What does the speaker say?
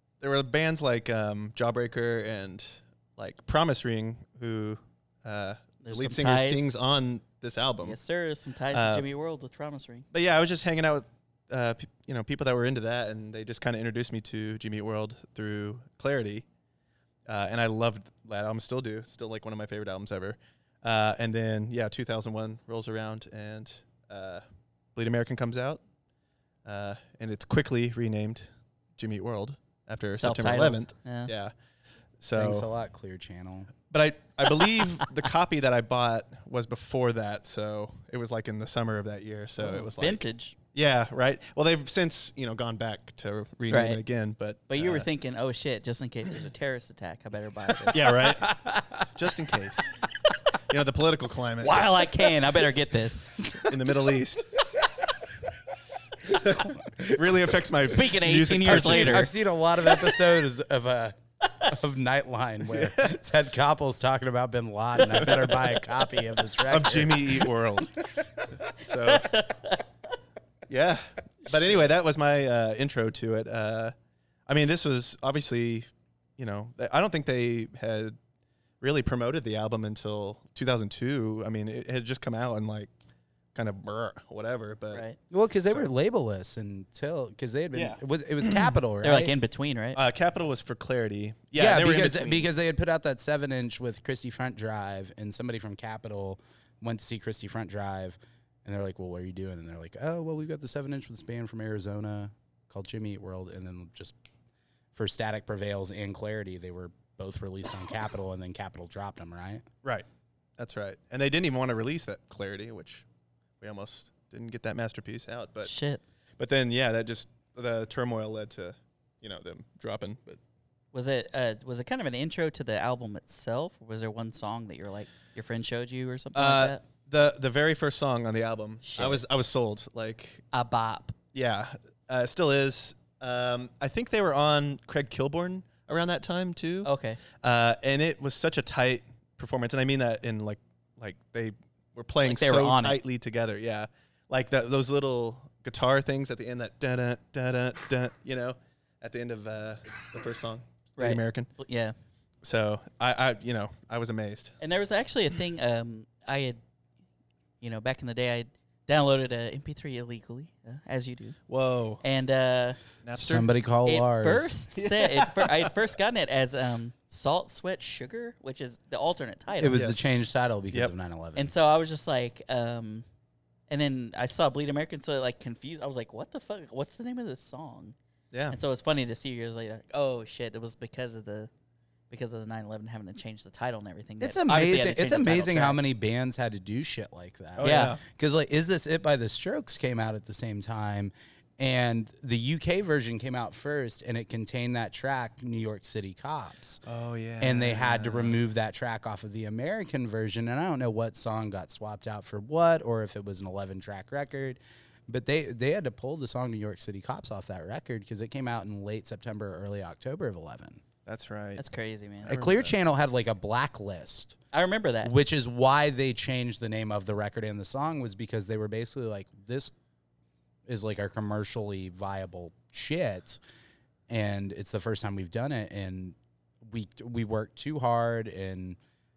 there were bands like um, Jawbreaker and like Promise Ring, who uh, the There's lead some singer ties. sings on this album. Yes, sir. Some ties Oh. Uh, to Jimmy World with Promise Ring. But yeah, I was just hanging out with uh, pe- you know people that were into that, and they just kind of introduced me to Jimmy Eat World through Clarity, uh, and I loved that album. Still do, still like one of my favorite albums ever. Uh, and then yeah, 2001 rolls around, and uh, Bleed American comes out, uh, and it's quickly renamed Jimmy Eat World after September Self-titled. 11th. Yeah. Yeah. Thanks a So, lot, Clear Channel. but I, I believe the copy that I bought was before that. So it was like in the summer of that year. So it was like, vintage. yeah, right. Well, they've since, you know, gone back to rename Right. it again, but, But you were uh, thinking, oh shit, just in case there's a terrorist attack, I better buy this. yeah, right. Just in case, you know, the political climate While I can, I better get this. in the Middle East really affects my Speaking of music 18 years purchasing. later. I've seen a lot of episodes of uh, of Nightline where Ted Koppel's talking about Bin Laden. I better buy a copy of this record. of Jimmy Eat World. so, yeah. But anyway, that was my uh, intro to it. Uh, I mean, this was obviously, you know, th- I don't think they had really promoted the album until 2002. I mean, it had just come out and like kind of brr, whatever. But Right. Well, because they were labelless until because they had been Yeah. it was it was Capital, right? They're like in between, right? uh, Capital was for clarity. Yeah, yeah, they were in because between. because they had put out that seven inch with Christy Front Drive, and somebody from Capitol went to see Christy Front Drive, and they're like, "Well, what are you doing?" And they're like, "Oh, well, we've got the seven inch with this band from Arizona called Jimmy Eat World," and then just for Static Prevails and Clarity, they were both released on Capitol, and then Capitol dropped them, right? right. That's right. And they didn't even want to release that clarity, which we almost didn't get that masterpiece out. But shit. But then, yeah, that just the turmoil led to, you know, them dropping. But Was it uh, was it kind of an intro to the album itself? Or was there one song that you're like your friend showed you or something like uh, that? the the very first song on the album, I Shit. was I was sold. Like, A bop. yeah, uh, still is. Um, I think they were on Craig Kilborn around that time too. Okay. Uh, and it was such a tight performance, and I mean that in like like they were playing Like they were so on it. tightly together. Yeah, like that those little guitar things at the end that da da da da da. You know, at the end of uh, the first song, Great Right. American. Well, Yeah. So I, I, you know, I was amazed. And there was actually a thing um, I had, you know, back in the day I had downloaded a MP3 illegally, uh, as you do, Whoa, and uh, Somebody call it Lars. first said it fir- I had first gotten it as um, salt, sweat, sugar, which is the alternate title. It was the Yes. changed title because Yep. of 9/11. And so I was just like, um, and then I saw Bleed American, so like confused. I was like, what the fuck? What's the name of this song? yeah, And so it's funny to see years later, like, oh shit, it was because of the because of the 9/11 having to change the title and everything. it's that- obviously had to amazing. It's change the title amazing how track. many bands had to do shit like that. Oh, yeah. Because like, is this it by the Strokes came out at the same time, and the UK version came out first, and it contained that track New York City Cops, Oh yeah, and they had to Ah. remove that track off of the American version, and I don't know what song got swapped out for what, or if it was an eleven track record. But they, they had to pull the song New York City Cops off that record because it came out in late September, early October of 11. That's right. That's crazy, man. A Clear Channel had like a blacklist I remember that. which is why they changed the name of the record and the song was because they were basically like this is like our commercially viable shit and it's the first time we've done it and we we worked too hard and